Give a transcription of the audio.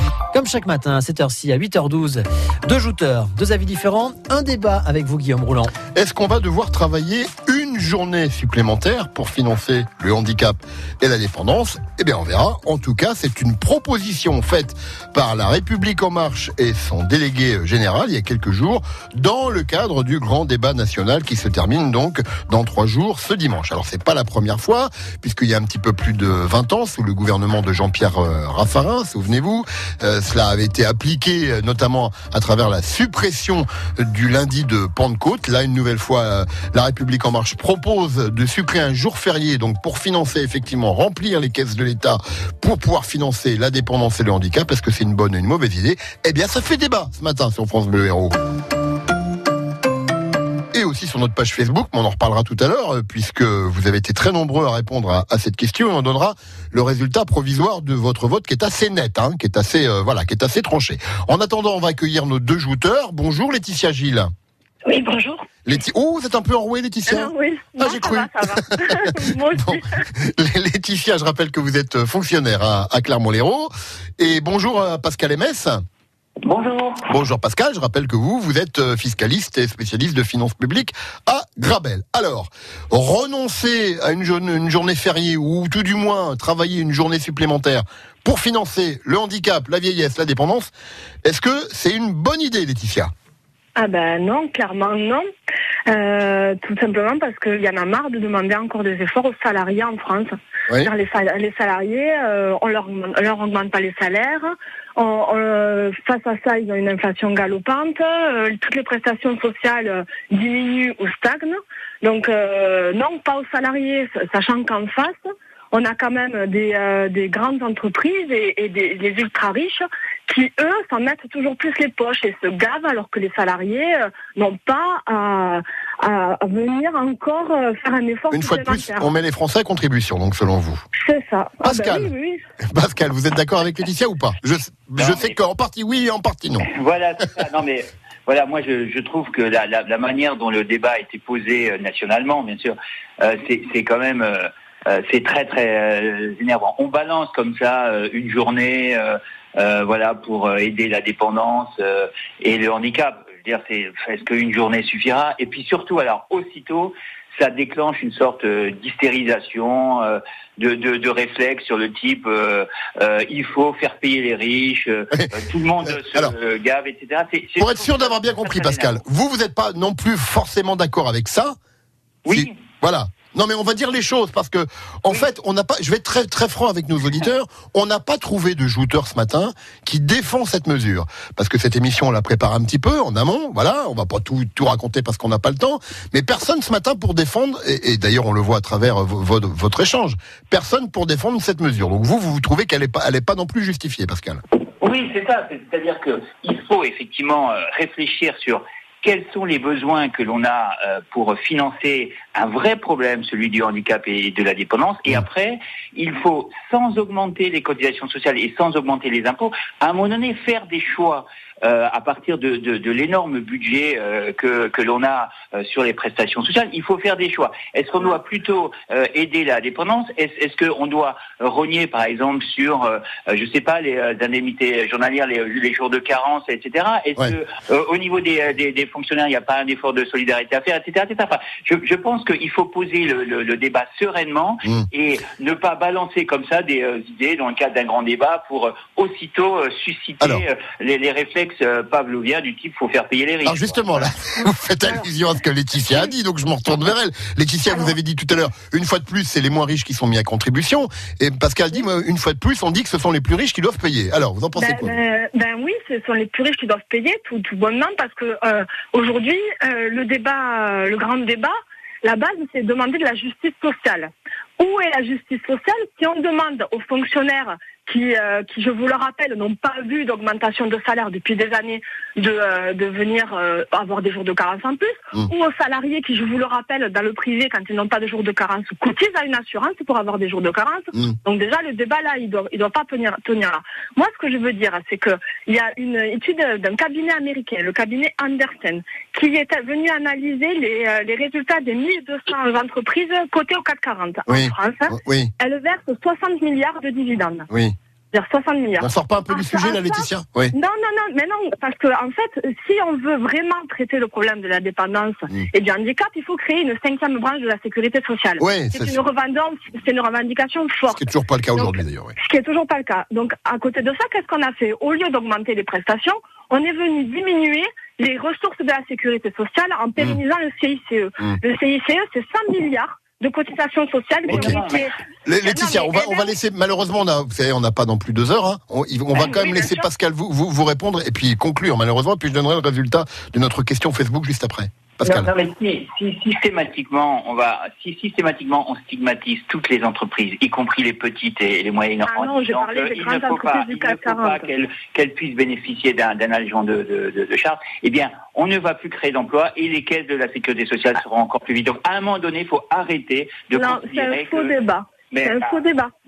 Comme chaque matin à cette heure-ci, à 8h12, deux jouteurs, deux avis différents, un débat avec vous, Guillaume Roulant. Est-ce qu'on va devoir travailler une journée supplémentaire pour financer le handicap et la dépendance Eh bien, on verra. En tout cas, c'est une proposition faite par La République En Marche et son délégué général il y a quelques jours dans le cadre du grand débat national qui se termine donc dans trois jours ce dimanche. Alors, c'est pas la première fois, puisqu'il y a un petit peu plus de 20 ans, sous le gouvernement de Jean-Pierre euh, Raffarin, souvenez-vous, euh, cela avait été appliqué euh, notamment à travers la suppression du lundi de Pentecôte. Là, une nouvelle fois, La République En Marche propose de sucrer un jour férié, donc pour financer effectivement, remplir les caisses de l'État, pour pouvoir financer la dépendance et le handicap. Est-ce que c'est une bonne ou une mauvaise idée Eh bien, ça fait débat ce matin sur France Bleu Héros et aussi sur notre page Facebook, mais on en reparlera tout à l'heure, euh, puisque vous avez été très nombreux à répondre à, cette question, et on donnera le résultat provisoire de votre vote, qui est assez net, hein, qui est assez, euh, voilà, qui est assez tranché. En attendant, on va accueillir nos deux jouteurs. Bonjour Laetitia Gilles. Oui, bonjour. Laeti- Oh, vous êtes un peu enrouée, Laetitia Ah, oui, Ah, non, j'ai ça cru. va, ça va. Moi aussi. Bon. Laetitia, je rappelle que vous êtes fonctionnaire à, à Clermont-Lérault. Et bonjour à Pascal Ms. Bonjour. Bonjour Pascal, je rappelle que vous, vous êtes euh, fiscaliste et spécialiste de finances publiques à Grabel. Alors, renoncer à une, journée- une journée fériée ou tout du moins travailler une journée supplémentaire pour financer le handicap, la vieillesse, la dépendance, est-ce que c'est une bonne idée, Laetitia? Ah ben non, clairement non. Euh, tout simplement parce qu'il y en a marre de demander encore des efforts aux salariés en France. Oui. Les, sal- les salariés, euh, on leur, on leur augmente pas les salaires. On- on, euh, face à ça, ils ont une inflation galopante. euh, toutes les prestations sociales diminuent ou stagnent. Donc euh, non, pas aux salariés, sachant qu'en face, on a quand même des, euh, des grandes entreprises et, et des, des ultra riches qui, eux, s'en mettent toujours plus les poches et se gavent alors que les salariés euh, n'ont pas à, venir encore euh, faire un effort Une fois de plus, on met les Français à contribution, donc selon vous. C'est ça. Ah Pascal. ben oui, oui. Pascal, vous êtes d'accord avec Laetitia ou pas? Je, je sais mais- qu'en partie oui et en partie non. Voilà, c'est ça. Non, mais voilà, moi, je, je trouve que la, la, la manière dont le débat a été posé euh, nationalement, bien sûr, euh, c'est quand même. euh, c'est très très euh, énervant. On balance comme ça euh, une journée, euh, euh, voilà, pour euh, aider la dépendance euh, et le handicap. Je veux dire, c'est est-ce qu'une journée suffira? Et puis surtout, alors aussitôt, ça déclenche une sorte euh, d'hystérisation, euh, de, de, de réflexe sur le type euh, euh, il faut faire payer les riches, euh, euh, tout le monde se Alors, euh, gave, etc. Pour être sûr d'avoir bien compris, Pascal, vous, vous n'êtes pas non plus forcément d'accord avec ça? Oui. Si- Voilà. Non, mais on va dire les choses parce que, en fait, on n'a pas. Je vais être très très franc avec nos auditeurs. On n'a pas trouvé de jouteur ce matin qui défend cette mesure parce que cette émission on la prépare un petit peu en amont. Voilà, on va pas tout tout raconter parce qu'on n'a pas le temps. Mais personne ce matin pour défendre. Et, et d'ailleurs, on le voit à travers vo- votre échange. Personne pour défendre cette mesure. Donc vous, vous, vous trouvez qu'elle est pas, elle est pas non plus justifiée, Pascal. Oui, c'est ça. C'est- C'est-à-dire que il faut effectivement euh, réfléchir sur quels sont les besoins que l'on a euh, pour financer un vrai problème, celui du handicap et de la dépendance. Et après, il faut, sans augmenter les cotisations sociales et sans augmenter les impôts, à un moment donné, faire des choix euh, à partir de, de, de l'énorme budget euh, que, que l'on a euh, sur les prestations sociales. Il faut faire des choix. Est-ce qu'on doit plutôt aider la dépendance? Est-ce qu'on doit rogner, par exemple, sur, je sais pas, les indemnités journalières, les, les jours de carence, etc. Est-ce Ouais. au niveau des, des, des fonctionnaires, il n'y a pas un effort de solidarité à faire, etc. etc. Enfin, je, je pense qu'il faut poser le, le, le débat sereinement Mm. et ne pas balancer comme ça des euh, idées dans le cadre d'un grand débat pour euh, aussitôt euh, susciter Alors. euh, les, les réflexes euh, pavloviens du type faut faire payer les riches. Alors justement, là, vous faites allusion à ce que Laetitia a dit, donc je me retourne vers elle. Laetitia, vous avez dit tout à l'heure, une fois de plus, c'est les moins riches qui sont mis à contribution. Et Pascal dit, moi, une fois de plus, on dit que ce sont les plus riches qui doivent payer. Alors, vous en pensez Ben, quoi? ben, ben oui, ce sont les plus riches qui doivent payer tout, tout bonnement parce que euh, aujourd'hui, euh, le débat, euh, le grand débat, la base, c'est de demander de la justice sociale. Où est la justice sociale si on demande aux fonctionnaires qui, euh, qui, je vous le rappelle, n'ont pas vu d'augmentation de salaire depuis des années, de, euh, de venir euh, avoir des jours de carence en plus, Mm. ou aux salariés qui, je vous le rappelle, dans le privé, quand ils n'ont pas de jours de carence, cotisent à une assurance pour avoir des jours de carence. Mm. Donc déjà, le débat là, il doit, il doit pas tenir, tenir là. Moi, ce que je veux dire, c'est que il y a une étude d'un cabinet américain, le cabinet Andersen, qui est venu analyser les, euh, les résultats des 1200 entreprises cotées au CAC 40 Oui. en France. Oui, Elles versent 60 milliards de dividendes. oui. C'est-à-dire 60 milliards. On sort pas un peu du sujet, là, Laetitia Oui. Non, non, non, mais non, parce que en fait, si on veut vraiment traiter le problème de la dépendance et du handicap, il faut créer une cinquième branche de la sécurité sociale. Ouais, c'est une revendication, une revendication ce forte. qui est toujours pas le cas aujourd'hui, d'ailleurs. Ce qui est toujours pas le cas. Donc, à côté de ça, qu'est-ce qu'on a fait? Au lieu d'augmenter les prestations, on est venu diminuer les ressources de la sécurité sociale en pérennisant le CICE. Mm. Le CICE, c'est 100 milliards de cotisations sociales qui Ok. ont été Lé- Laetitia, Non, on va, on va laisser, malheureusement, on a, vous savez, on n'a pas non plus deux heures, hein. on, on va Oui, quand même laisser. Pascal vous, vous, vous répondre et puis conclure, malheureusement, puis je donnerai le résultat de notre question Facebook juste après. Pascal. Non, non, mais si, si systématiquement, on va, si systématiquement on stigmatise toutes les entreprises, y compris les petites et les moyennes, Ah en non, j'ai parlé il ne faut pas, il ne faut pas 40. qu'elles qu'elles puissent bénéficier d'un d'un allègement de, de, de, de charges, eh bien, on ne va plus créer d'emplois et les caisses de la sécurité sociale seront encore plus vides. Donc, à un moment donné, il faut arrêter de Non, c'est considérer un faux que... débat. C'est un bah, faux débat.